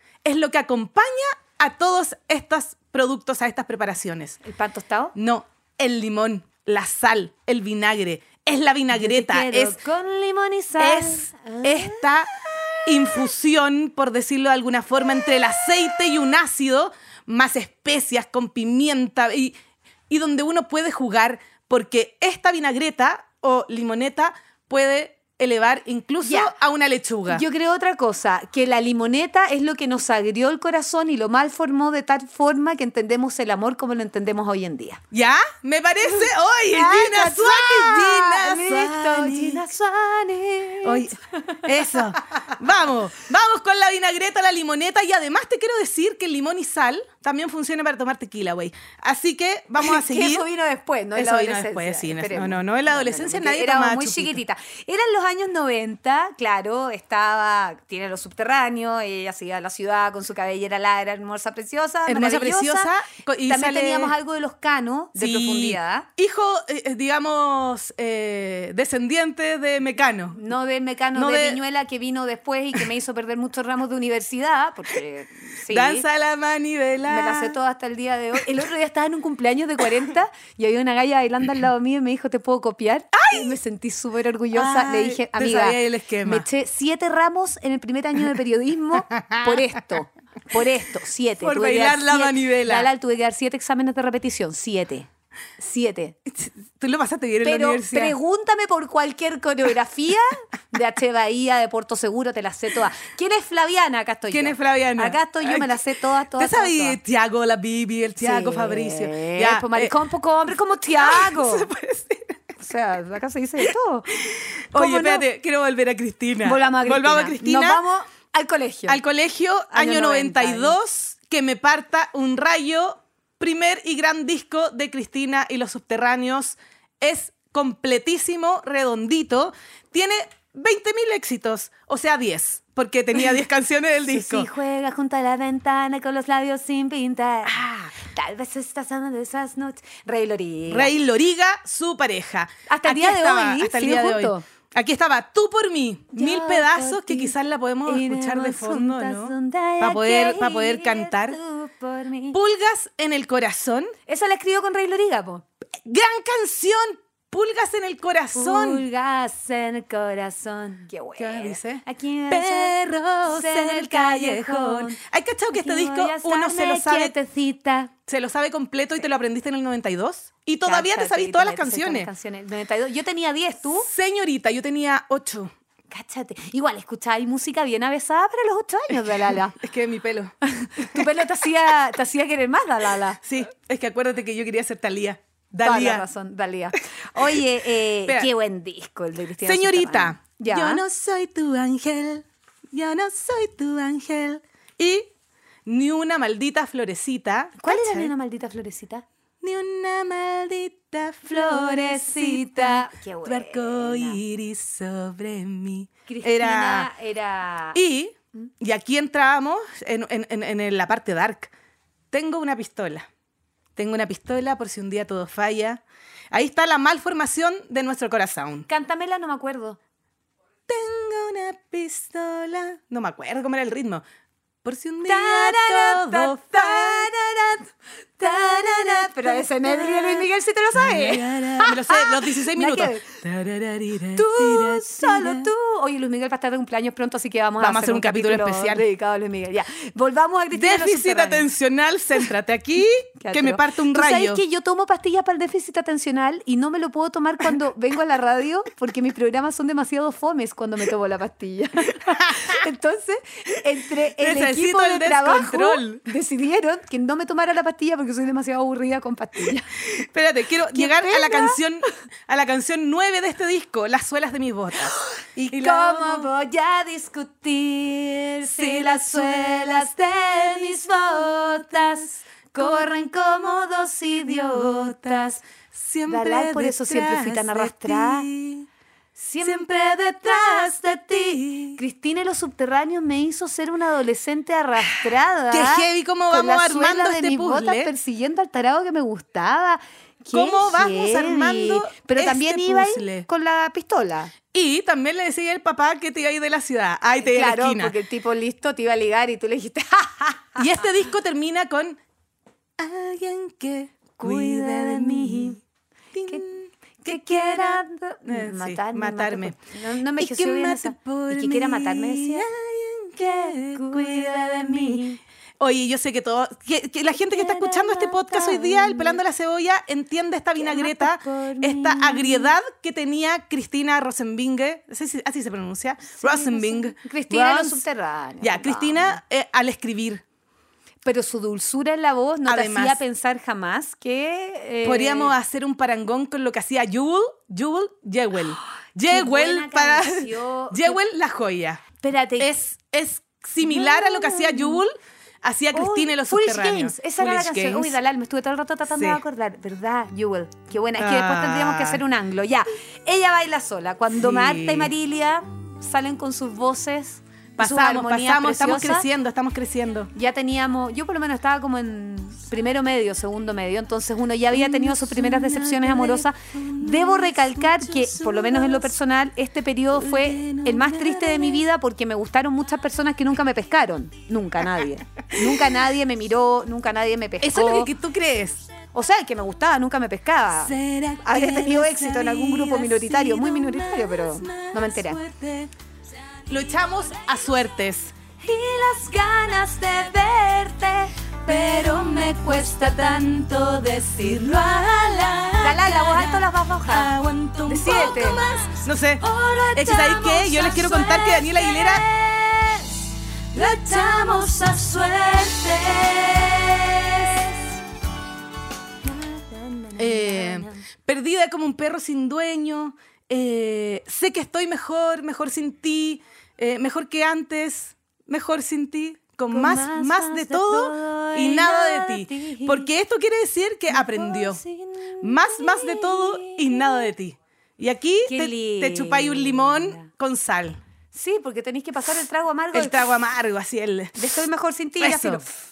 Es lo que acompaña a todos estos productos, a estas preparaciones. El pan tostado. No, el limón, la sal, el vinagre, es la vinagreta, Yo te quiero es, Con limón y sal. es Ah. esta infusión, por decirlo de alguna forma, entre el aceite y un ácido, más especias con pimienta y, y donde uno puede jugar, porque esta vinagreta o limoneta puede elevar incluso Ya. a una lechuga. Yo creo otra cosa, que la limoneta es lo que nos agrió el corazón y lo mal formó de tal forma que entendemos el amor como lo entendemos hoy en día. ¿Ya? ¿Me parece? ¡Oye, Ah, Gina Suárez! Suárez, Gina listo, Suárez. Gina Suárez. Oye, eso. Vamos, vamos con la vinagreta, la limoneta y además te quiero decir que el limón y sal también funciona para tomar tequila, güey. Así que vamos a Que seguir. eso vino después, no en la Eso vino adolescencia. después, sí, en es- esperemos. no, no, no, en la adolescencia nadie Era tomaba muy chupito. chiquitita. Eran los años 90, claro, estaba, tiene lo subterráneo, ella se iba a la ciudad con su cabellera larga, hermosa, preciosa, Hermosa, maravillosa. preciosa, co- y También sale- teníamos algo de los canos, de Sí. profundidad. ¿ah? Hijo, eh, digamos, eh, descendiente de Mecano. No de Mecano No de, de- Viñuela que vino después y que me hizo perder muchos ramos de universidad, porque sí. Danza la manivela. Me la sé toda hasta el día de hoy. El otro día estaba en un cumpleaños de 40 y había una galla bailando al lado mío y me dijo, ¿te puedo copiar? Y me sentí súper orgullosa. Le Ay, dije, te amiga, sabía el esquema". me eché siete ramos en el primer año de periodismo por esto. Por esto, siete. Por Tuve que dar bailar la siete- manivela. Dalal, tuve que dar siete exámenes de repetición. Siete. Siete. Tú lo pasaste bien en la Pero universidad. pregúntame por cualquier coreografía de H. Bahía, de Puerto Seguro, te la sé toda. ¿Quién es Flaviana? Acá estoy ¿Quién yo. es Flaviana? Acá estoy yo, Ay, me la sé todas, todas. ¿Te todas, sabías todas. Tiago, la Bibi, el Tiago, Sí, Fabricio? pues eh, maricón, poco hombre como Tiago. se puede decir. o sea, acá se dice de todo. ¿Cómo Oye, no? espérate, quiero volver a Cristina. Volvamos a Cristina. Volvamos a Cristina. Nos vamos al colegio. Al colegio, Año año, 90. 92, que me parta un rayo. Primer y gran disco de Cristina y los subterráneos. Es completísimo, redondito. Tiene 20.000 éxitos, o sea, 10, porque tenía 10 canciones del Si disco. juega junto a la ventana con los labios sin pintar. Ah. Tal vez estás hablando de esas noches. Rey Loriga. Rey Loriga, su pareja. Hasta el día de hoy, hasta el siguen día de hoy. juntos. Aquí estaba Tú por mí, Yo mil por pedazos que ti quizás la podemos escuchar de iremos fondo, juntas ¿no? donde Para haya poder, que para poder ir, cantar. tú por mí. Pulgas en el corazón, Eso la escribió con Rey Loriga, po. gran canción, pulgas en el corazón. Pulgas en el corazón. Qué bueno. ¿Qué dice? Aquí me Perros en en el el callejón. callejón. Hay cachado que este Aquí disco voy a uno se lo estarme sabe, quietecita. se lo sabe completo y te lo aprendiste en el 92 y todavía te Cáchate, sabís y todas las todavía te sabes canciones. todas las canciones. 92. Yo tenía 10, ¿tú? Señorita, yo tenía 8. Cáchate. Igual, escucháis música bien avesada para los 8 años, Dalala. Es que mi pelo. tu pelo te hacía, te hacía querer más, Dalala. Sí, es que acuérdate que yo quería ser Talía. Toda la Dalía. razón, Dalía. Oye, eh, Espera. qué buen disco el de Cristina Sultana. Señorita, Ya. yo no soy tu ángel, yo no soy tu ángel. Y ni una maldita florecita. ¿Cuál era ¿cachai? la una maldita florecita? Ni una maldita Florecita. florecita. Qué Tu arco buena. iris sobre mí. Cristina ¿Mm? era. Y, y aquí entrábamos en, en- en- en la parte dark. Tengo una pistola. Tengo una pistola por si un día todo falla. Ahí está la malformación de nuestro corazón. Cántamela, no me acuerdo. Tengo una pistola. No me acuerdo cómo era el ritmo. Por si un día Tarara, todo ta- tarara, tarara. Pero ese Nelly de Luis Miguel sí te lo sabes. Me lo sé, los 16 Nada minutos. que ver. Tarararira, Tú, tira, solo tira. tú. Oye, Luis Miguel va a estar de cumpleaños pronto, así que vamos, Vamos a hacer un capítulo especial. dedicado a Luis Miguel. Ya. Volvamos a Cristina. la Déficit subterránea. atencional, céntrate aquí, Qué que me atro. parte un ¿Tú sabes rayo. que yo tomo pastillas para el déficit atencional y no me lo puedo tomar cuando vengo a la radio porque mis programas son demasiado fomes cuando me tomo la pastilla. Entonces, entre el Necesito equipo de el trabajo descontrol. decidieron que no me tomara la pastilla porque soy demasiado aburrida con pastillas. Espérate, quiero llegar a la pena. canción a la canción 9 de este disco, Las suelas de mis botas. ¿Y, la- cómo voy a discutir si las suelas de mis botas corren como dos idiotas? Siempre Dalai, por eso siempre fui detrás tan de arrastrada. ti, Siempre detrás de ti. Cristina y los subterráneos me hizo ser una adolescente arrastrada. Qué heavy, cómo con vamos la armando suela de este mis puzzle. botas persiguiendo al tarado que me gustaba. Qué ¿Cómo vamos heavy. armando Pero este también iba ahí puzzle? con la pistola. Y también le decía al papá que te iba a ir de la ciudad. Ay, te iba a ir a la claro, esquina. porque el tipo listo te iba a ligar y tú le dijiste, ¡Ja, ja, ja! Y este disco termina con alguien que cuide de mí. que, Mm, que quiera mm, Eh, sí, matarme. matarme. matar- No, no me Y que envejeció bien mate esa. por Y que quiera mí, matarme, decía. alguien que cuida de mí. Oye, yo sé que todo, que, que la gente que está escuchando este podcast hoy día, el pelando la cebolla, entiende esta vinagreta, por esta mí. agriedad que tenía Cristina Rosenbinge, ¿sí- sí- así se pronuncia, Rosenbinge. Cristina y los Rons- subterráneos. Ya, vamos. Cristina eh, al escribir. Pero su dulzura en la voz no Además- te hacía pensar jamás que... eh, Podríamos hacer un parangón con lo que hacía Jewel, Jewel, Jewel. qué buena Jewel para canción. Jewel la joya. Espérate. es, es similar a lo que hacía Yul, hacía Mm. Uy, Cristina y los Foolish subterráneos. Games, esa era la Foolish canción. Games. Uy, Dalal, me estuve todo el rato tratando Sí. de acordar. ¿Verdad, Jewel? Qué buena. Es que después Ah. tendríamos que hacer un anglo. Ya, ella baila sola. Cuando Sí. Marta y Marilia salen con sus voces, y sus pasamos, armonías pasamos, estamos preciosas, creciendo, estamos creciendo. Ya teníamos, yo por lo menos estaba como en primero medio, segundo medio, entonces uno ya había tenido sus primeras decepciones amorosas. Debo recalcar que, por lo menos en lo personal, este periodo fue el más triste de mi vida porque me gustaron muchas personas que nunca me pescaron. Nunca nadie. Nunca nadie me miró, nunca nadie me pescó. Eso es lo que tú crees. O sea, el que me gustaba nunca me pescaba. Habría tenido éxito en algún grupo minoritario, muy minoritario, pero no me enteré. Luchamos a suertes. y las ganas de verte, pero me cuesta tanto decirlo a la. La la voz alto las vas bajas. Aguanto un Decídete. poco más. No Oh, sé. Es que ¿sabes qué? Yo les quiero contar que Daniela Aguilera Lo echamos a suerte. eh, perdida como un perro sin dueño. eh, sé que estoy mejor, mejor sin ti, eh, mejor que antes, mejor sin ti, con, Con más, más, más, más de, de todo, todo y nada de ti. Porque esto quiere decir que aprendió. Más, más de todo y nada de ti. Y aquí Qué te, te chupáis un linda. limón con sal. Sí, porque tenéis que pasar el trago amargo. El trago amargo, así el... de Estoy mejor sin ti. y Eso. así lo-